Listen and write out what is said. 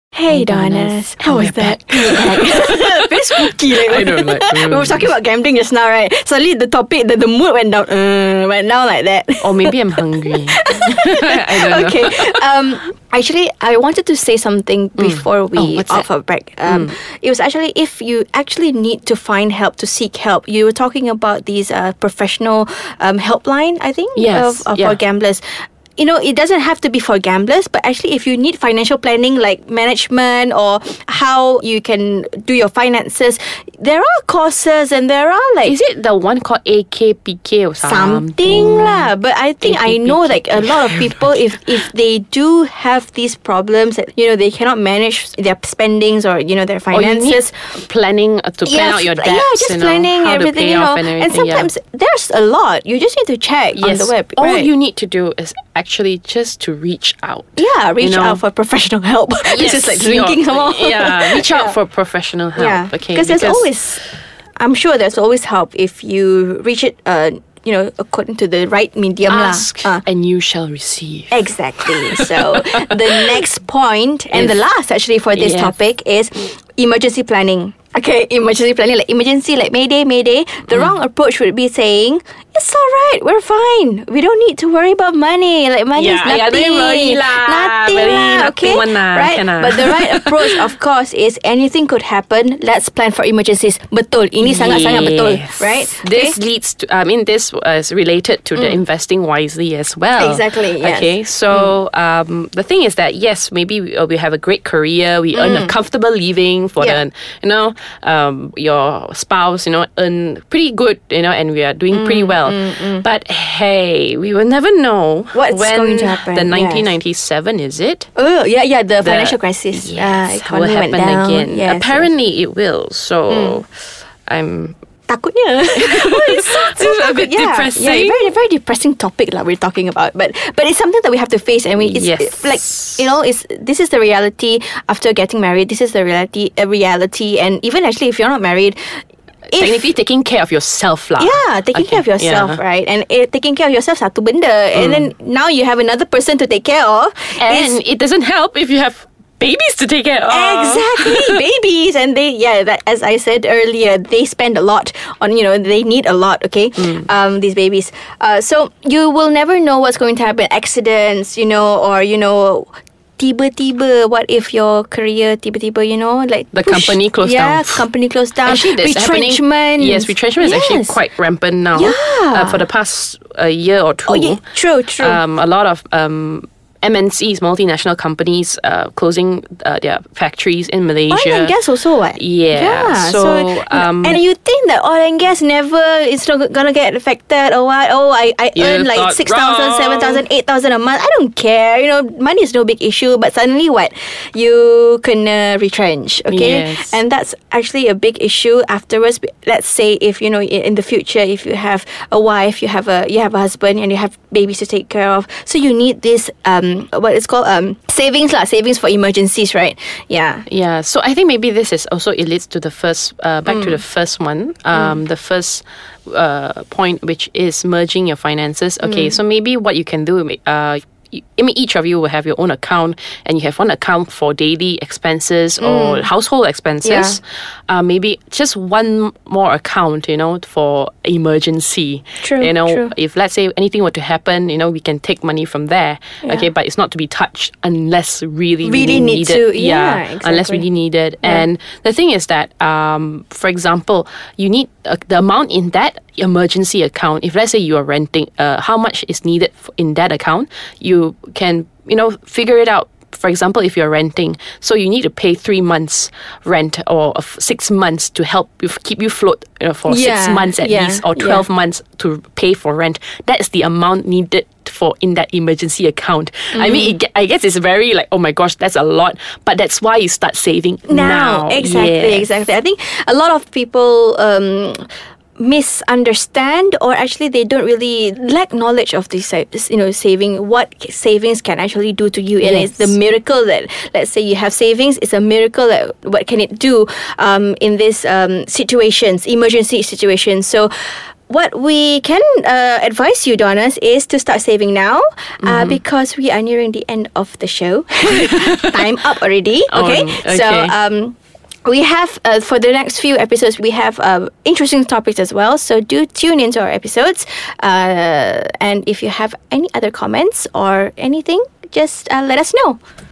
Hey, Donas, Donas. how And was we're that? Very spooky. Like, I know, like, we were mm. talking about gambling just now, right? Suddenly the topic, the, the mood went down, uh, went down like that. Or maybe I'm hungry. I don't know. okay. Um, actually, I wanted to say something before Oh, we what's off that? Mm. our break. Um, It was actually if you actually need to find help to seek help. You were talking about these uh, professional um, helpline, I think, Yes, of, of for yeah. gamblers. You know, it doesn't have to be for gamblers, but actually, if you need financial planning like management or how you can do your finances, there are courses and there are like Is it the one called AKPK or something? something lah. But I think I know like a lot of people if if they do have these problems that you know they cannot manage their spendings or you know their Or Oh, you need finances. planning uh, to plan Yeah, out your f- debts. yeah, just you know, planning how to everything, you pay know. off and everything. yeah. sometimes there's a lot. You just need to check on yes, the web. all right? you need to do is actually just to reach out. yeah, reach know. out for professional help. this is like Yes, your- drinking some more. Yeah, reach out for professional help. Yeah, okay, because there's always, I'm sure there's always help if you reach it. Uh, you know, according to the right medium lah. ask Ah. and you shall receive. Exactly. So the next point and the Yes. last actually for this Yes. topic is emergency planning. Okay, emergency planning like emergency like mayday mayday. Mm. The wrong approach would be saying it's all right, we're fine. We don't need to worry about money. Like money is Yeah, yeah, nothing. don't worry lah. Nothing, Very lah, nothing okay? one lah, right? can lah. But the right approach of course is anything could happen. Let's plan for emergencies. Betul. Ini sangat-sangat betul, Yes. right? Okay? This Mm. leads to, I mean, this is related to the investing wisely as well. Exactly, yes. Mm. Okay, so um, the thing is that, yes, maybe we, uh, we have a great career, we earn a comfortable living for Mm. Yeah. the, you know, um, your spouse, you know, earn pretty good, you know, and we are doing pretty Mm, well. But hey, we will never know What's when going to happen, the yes. 1997, is it? Oh yeah, yeah. The, the- financial crisis. Ah, Yes, will economy went happen down. again. Yes, Mm. yes. Apparently, it will. So, I'm takutnya. oh, it's so, It's a bit depressing. Yeah, very very depressing topic like we're talking about. But but it's something that we have to face, and we it's Yes. it- like you know it's this is the reality after getting married. This is the reality a reality, and even actually if you're not married. If, technically taking care of yourself lah. yeah, taking Okay, care of yourself, yeah. Hmm. right? And eh, taking care of yourself satu benda, and then now you have another person to take care of. It's- And it doesn't help if you have babies to take care of. Exactly, babies, and they yeah. That, as I said earlier, they spend a lot on you know they need a lot. Okay, Hmm. um, these babies. Uh, so you will never know what's going to happen. Accidents, you know, or you know. Tiba-tiba, what if your career tiba-tiba, you know, like The company closed yeah, down. company closed down. Actually, that's happening- retrenchment. Yes, retrenchment is actually Yes. quite rampant now. Yeah. Uh, for the past uh, year or two. Oh, yeah, true, true. Um, a lot of um, MNCs, multinational companies, uh, closing uh, their factories Oh, in Malaysia. Oil and gas also what? Yeah, so, um, and you think that oil and gas never it's not gonna get affected or what? Oh, I, I You earn like thought 6,000, wrong. 7,000, 8,000 a month. I don't care. You know, money is no big issue, but suddenly what? You can uh, retrench, okay? Yes. And that's actually a big issue afterwards. B- Let's say if you know i- in the future if you have a wife, you have a you have a husband and you have babies to take care of. So you need this um what it's called um savings lah, savings for emergencies, right? Yeah. Yeah, so I think maybe this is also it leads to the first uh, back Mm. to the first one, um, the first uh, point which is merging your finances. Mm. Okay, so maybe what you can do, uh, y- I mean, each of you will have your own account, and you have one account for daily expenses Mm. or household expenses. Uh, maybe just one more account, you know, for emergency. True, You know, true. if let's say anything were to happen, you know, we can take money from there. Okay, but it's not to be touched unless really really need needed. to. Yeah, unless exactly. really needed. And the thing is that, um, for example, you need uh, the amount in that emergency account. If let's say you are renting, uh, how much is needed f- in that account, you can you know figure it out for example, if you're renting, so you need to pay three months rent or of six months to help you f- keep you float you know, for Yeah, six months at yeah, least, or yeah. twelve months to pay for rent. That is the amount needed for in that emergency account. I mean, it, ge- I guess it's very like oh my gosh, that's a lot, but that's why you start saving now. exactly Yes. exactly i think a lot of people um misunderstand or actually they don't really lack knowledge of this like, s- you know saving what c- savings can actually do to you and it's the Yes. miracle that let's say you have savings it's a miracle that what can it do um, in these um, situations emergency situations so what we can uh, advise you, Donas, is to start saving now uh, Mm-hmm. because we are nearing the end of the show. Time up already okay? on. So Okay. um, we have uh, for the next few episodes we have uh, interesting topics as well. So do tune into our episodes, uh, and if you have any other comments or anything, just uh, let us know.